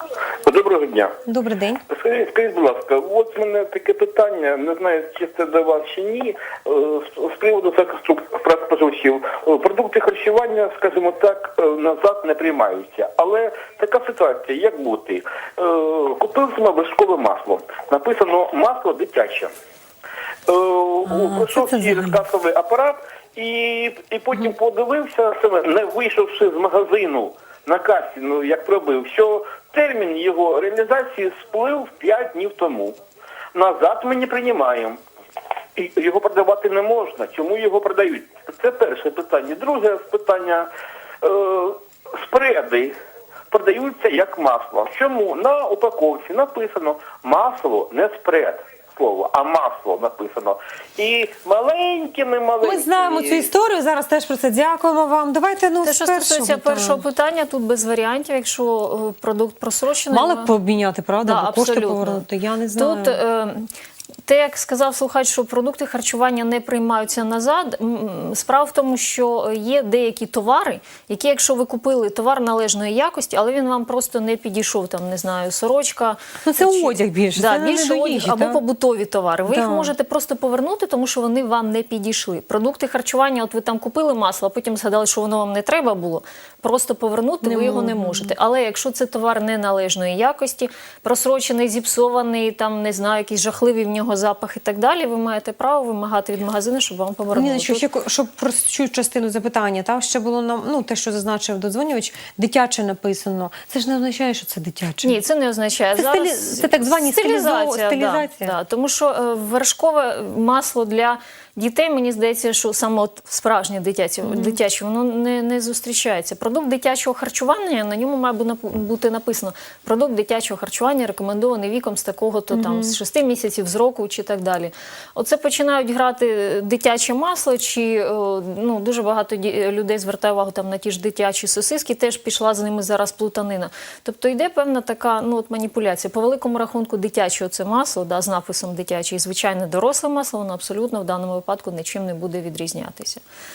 Доброго дня. Добрий день. Скажіть, скажіть, будь ласка, от в мене таке питання, не знаю, чи це до вас чи ні, е, з- приводу захисту прав споживачів. Е, Продукти харчування, скажімо так, е, назад не приймаються. Але така ситуація, як бути? Купив саме вершкове масло. Написано масло дитяче. Пройшов через касовий апарат і, і потім подивився себе, не вийшовши з магазину на касі, ну як пробив, що термін його реалізації сплив 5 днів тому. Назад ми не приймаємо. І його продавати не можна. Чому його продають? Це перше питання. Друге питання. Е, спреди продаються як масло. Чому на упаковці написано масло не спред слово, а масло написано. І маленькими маленькими. Ми знаємо цю історію. Зараз теж про це дякуємо вам. Давайте ну Те, що першого, стосується першого питання, тут без варіантів, якщо е, продукт просрочений. Мали б поміняти, правда? Да, Або кошти повернути. Я не знаю. Тут е, те, як сказав слухач, що продукти харчування не приймаються назад. Справа в тому, що є деякі товари, які, якщо ви купили товар належної якості, але він вам просто не підійшов, там не знаю, сорочка. Ну, це чи- одяг більше, Да, це більше одяг їжі, або так? побутові товари. Ви Да. їх можете просто повернути, тому що вони вам не підійшли. Продукти харчування, от ви там купили масло, а потім згадали, що воно вам не треба було. Просто повернути Не ви його не можете. Але якщо це товар неналежної якості, просрочений, зіпсований, там не знаю, якийсь жахливий в нього нього запах і так далі, ви маєте право вимагати від магазину, щоб вам повернули. Ні, що, ще, щоб про цю частину запитання, та ще було нам, ну те, що зазначив додзвонювач, дитяче написано. Це ж не означає, що це дитяче. Ні, це не означає. Це Зараз стилі- це так звані стилізація. стилізація. Да, да. Тому що е, вершкове масло для дітей, мені здається, що саме справжнє дитяче, дитяче воно не, не зустрічається. Продукт дитячого харчування на ньому має бути написано продукт дитячого харчування рекомендований віком з такого, то там з 6 місяців з року чи так далі. Оце починають грати дитяче масло, чи е, ну дуже багато людей звертає увагу там на ті ж дитячі сосиски. Теж пішла з ними зараз плутанина. Тобто йде певна така ну от маніпуляція. По великому рахунку дитячого це масло, да, з написом дитяче, і звичайне доросле масло, воно абсолютно в даному випадку нічим не буде відрізнятися.